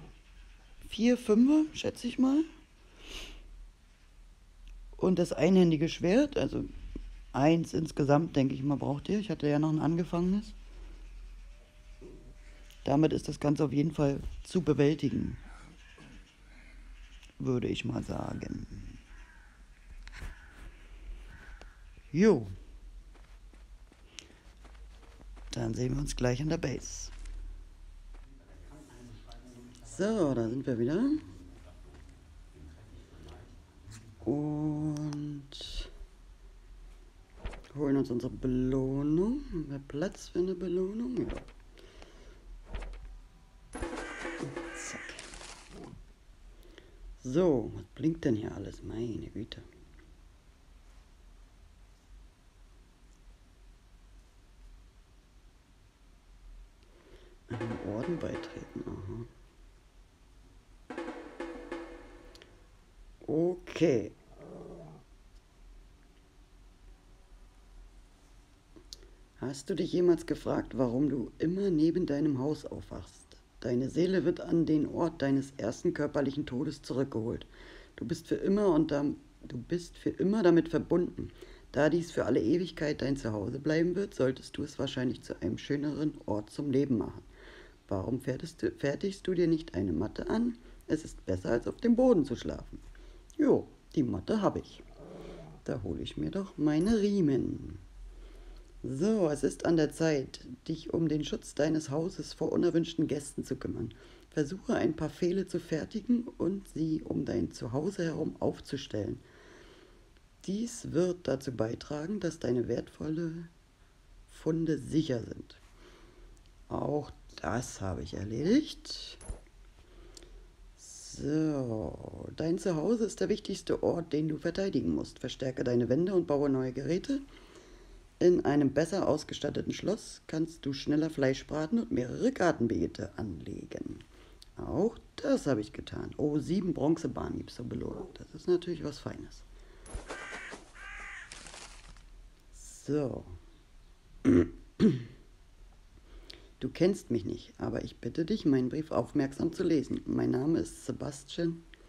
vier, fünf, schätze ich mal. Und das einhändige Schwert, also eins insgesamt, denke ich mal, braucht ihr. Ich hatte ja noch ein angefangenes. Damit ist das Ganze auf jeden Fall zu bewältigen, würde ich mal sagen. Jo. Dann sehen wir uns gleich an der Base. So, da sind wir wieder. Und holen uns unsere Belohnung. Haben wir Platz für eine Belohnung? Ja. Zack. So, was blinkt denn hier alles? Meine Güte. Hast du dich jemals gefragt, warum du immer neben deinem Haus aufwachst? Deine Seele wird an den Ort deines ersten körperlichen Todes zurückgeholt. Du bist für immer und da, du bist für immer damit verbunden. Da dies für alle Ewigkeit dein Zuhause bleiben wird, solltest du es wahrscheinlich zu einem schöneren Ort zum Leben machen. Warum du, fertigst du dir nicht eine Matte an? Es ist besser, als auf dem Boden zu schlafen. Jo, die Matte habe ich. Da hole ich mir doch meine Riemen. So, es ist an der Zeit, dich um den Schutz deines Hauses vor unerwünschten Gästen zu kümmern. Versuche ein paar Pfähle zu fertigen und sie um dein Zuhause herum aufzustellen. Dies wird dazu beitragen, dass deine wertvolle Funde sicher sind. Auch das habe ich erledigt. So, dein Zuhause ist der wichtigste Ort, den du verteidigen musst. Verstärke deine Wände und baue neue Geräte. In einem besser ausgestatteten Schloss kannst du schneller Fleisch braten und mehrere Gartenbeete anlegen. Auch das habe ich getan. Oh, sieben Bronzebarnhieb zur Belohnung. Das ist natürlich was Feines. So. Du kennst mich nicht, aber ich bitte dich, meinen Brief aufmerksam zu lesen. Mein Name ist Sebastian